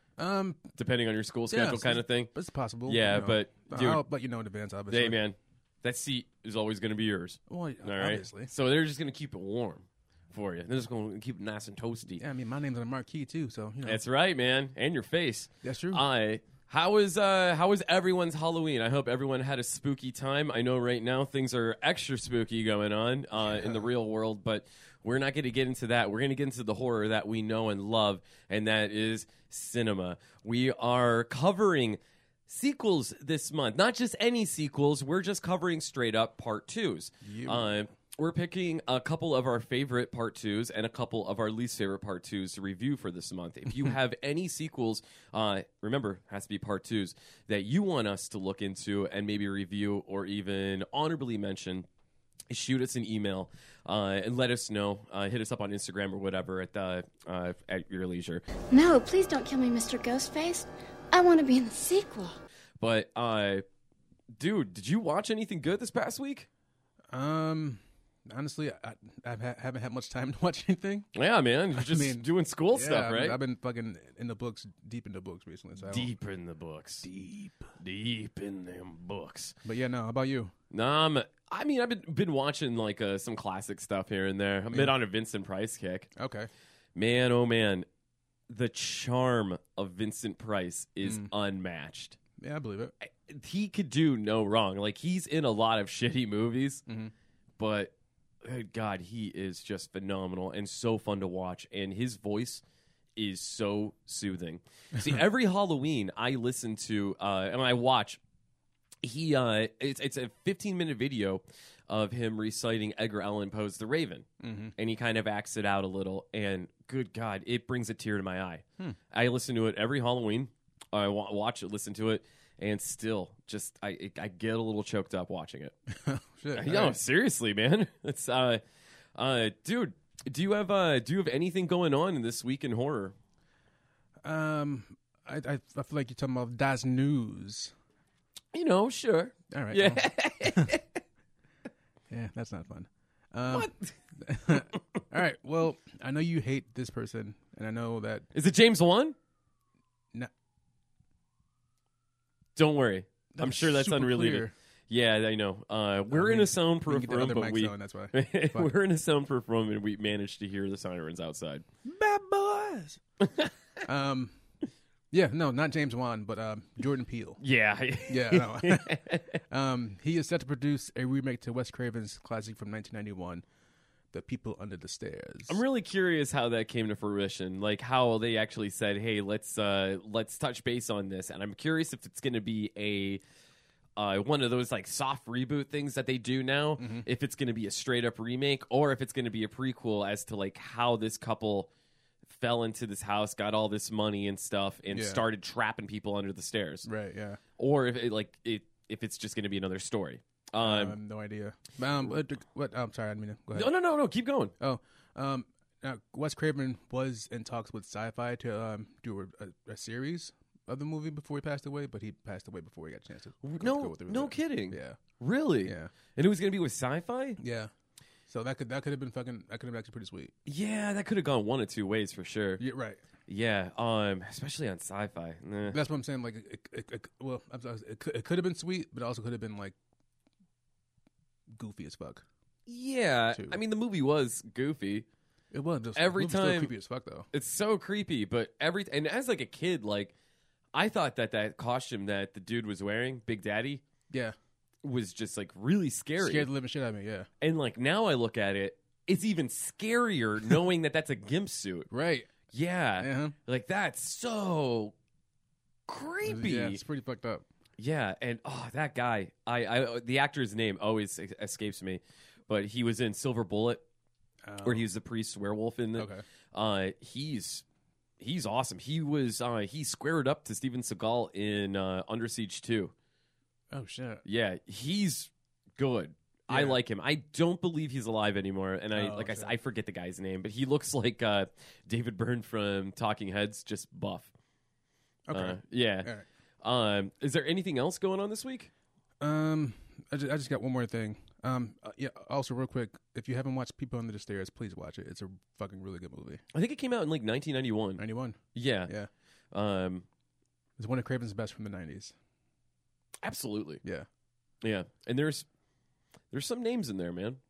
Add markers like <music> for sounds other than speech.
Um, depending on your school Yeah, schedule, so- kind of thing. but it's possible. Yeah, you know. but, dude- I'll let you know in advance, obviously. Hey, man, that seat is always going to be yours. Well, All right. obviously. So they're just going to keep it warm for you. They're just going to keep it nice and toasty. Yeah, I mean my name's on the marquee too, so you know That's right, man. And your face. That's true. I how is uh how is everyone's Halloween? I hope everyone had a spooky time. I know right now things are extra spooky going on uh, in the real world, but we're not going to get into that. We're going to get into the horror that we know and love, and that is cinema. We are covering sequels this month. Not just any sequels, we're just covering straight up part twos. Uh, we're picking a couple of our favorite part twos and a couple of our least favorite part twos to review for this month. If you have any sequels, uh, remember, it has to be part twos that you want us to look into and maybe review or even honorably mention shoot us an email uh, and let us know. Uh, hit us up on Instagram or whatever at the uh, at your leisure. No, please don't kill me, Mr. Ghostface. I want to be in the sequel. But uh, dude, did you watch anything good this past week? um honestly I, I ha- haven't had much time to watch <laughs> anything. Yeah, man, you're just mean, doing school Yeah, stuff, I've- right? I've been fucking in the books, deep in the books recently. So I don't- deep in the books, deep, deep in them books. But yeah, no. How about you? Um, I mean, I've been been watching like uh, some classic stuff here and there. I've been on a Vincent Price kick. Okay. Man, oh man, the charm of Vincent Price is unmatched. Yeah, I believe it. he could do no wrong. Like he's in a lot of <laughs> shitty movies, Mhm. but good God, he is just phenomenal and so fun to watch. And his voice is so soothing. See, every Halloween I listen to uh, and I watch. He uh, it's it's a 15 minute video of him reciting Edgar Allan Poe's The Raven, Mhm. and he kind of acts it out a little. And good God, it brings a tear to my eye. I listen to it every Halloween. I wa- watch it, listen to it, and still just I it, I get a little choked up watching it. Shit. no, alright. seriously, man. <laughs> It's uh, uh, dude. Do you have uh, do you have anything going on in this week in horror? Um, I, I I feel like you're talking about Das News. You know, sure. All right. Yeah. <laughs> well, yeah, that's not fun. Um, <laughs> all right. Well, I know you hate this person, and I know that. Is it James Wan? Don't worry. I'm That's sure that's super unrelated. clear. Yeah, I know. Uh, we're in a We soundproof can get the room, other but mics we on. That's <laughs> why. Fuck it. we're in a soundproof room, and we managed to hear the sirens outside. Bad boys. um, yeah, no, not James Wan, but um, Jordan Peele. Yeah, Yeah, I know. <laughs> um, he is set to produce a remake to Wes Craven's classic from 1991, "The People Under the Stairs." I'm really curious how that came to fruition. Like how they actually said, "Hey, let's uh let's touch base on this." And I'm curious if it's going to be a uh, one of those like soft reboot things that they do now, Mm-hmm. if it's going to be a straight up remake or if it's going to be a prequel as to like how this couple fell into this house, got all this money and stuff, and Yeah. started trapping people under the stairs, right. Yeah, or if it, like it if it's just going to be another story. I Um, have no idea. Um, what? what I'm sorry, I didn't mean to. Go ahead. no, no, no, no. Keep going. Oh, um, now Wes Craven was in talks with Sci-Fi to um do a, a series of the movie before he passed away, but he passed away before he got a chance to go- No, go through no with it. kidding. Yeah, Really? Yeah. And it was going to be with sci-fi. yeah. So that could that could have been fucking that could have been actually pretty sweet. Yeah, that could have gone one of two ways for sure. Yeah, right. Yeah, um, especially on sci-fi. Nah. That's what I'm saying. Like, it, it, it, well, I'm sorry, it, could- it could have been sweet, but it also could have been like goofy as fuck. Yeah, Two. I mean the movie was goofy. It was just Every it was still time- creepy as fuck though. It's so creepy, but every and as like a kid, like I thought that that costume that the dude was wearing, Big Daddy, Yeah, was just like really scary. scared the living shit out of me. Yeah, and like now I look at it, it's even scarier knowing that that's a gimp suit. right. Yeah, Uh-huh. like that's so creepy. Yeah, it's pretty fucked up. Yeah, and oh, that guy, I, I the actor's name always es- escapes me, but he was in Silver Bullet, where he was the priest werewolf in the. Oh. Okay. Uh, he's he's awesome. He was uh, he squared up to Steven Seagal in uh, Under Siege Two. Oh shit. Yeah, he's good. I Yeah. like him. I don't believe he's alive anymore, and I Oh, like I s- sure. I forget the guy's name, but he looks like uh, David Byrne from Talking Heads, just buff. Okay. Uh, yeah. All right. Um, is there anything else going on this week? Um, I just, I just got one more thing. Um, uh, yeah. Also, real quick, if you haven't watched People Under the Stairs, please watch it. It's a fucking really good movie. I think it came out in like 1991. Ninety one. Yeah. Yeah, Um. it's one of Craven's best from the nineties. Absolutely. Yeah. Yeah. And there's there's some names in there, man.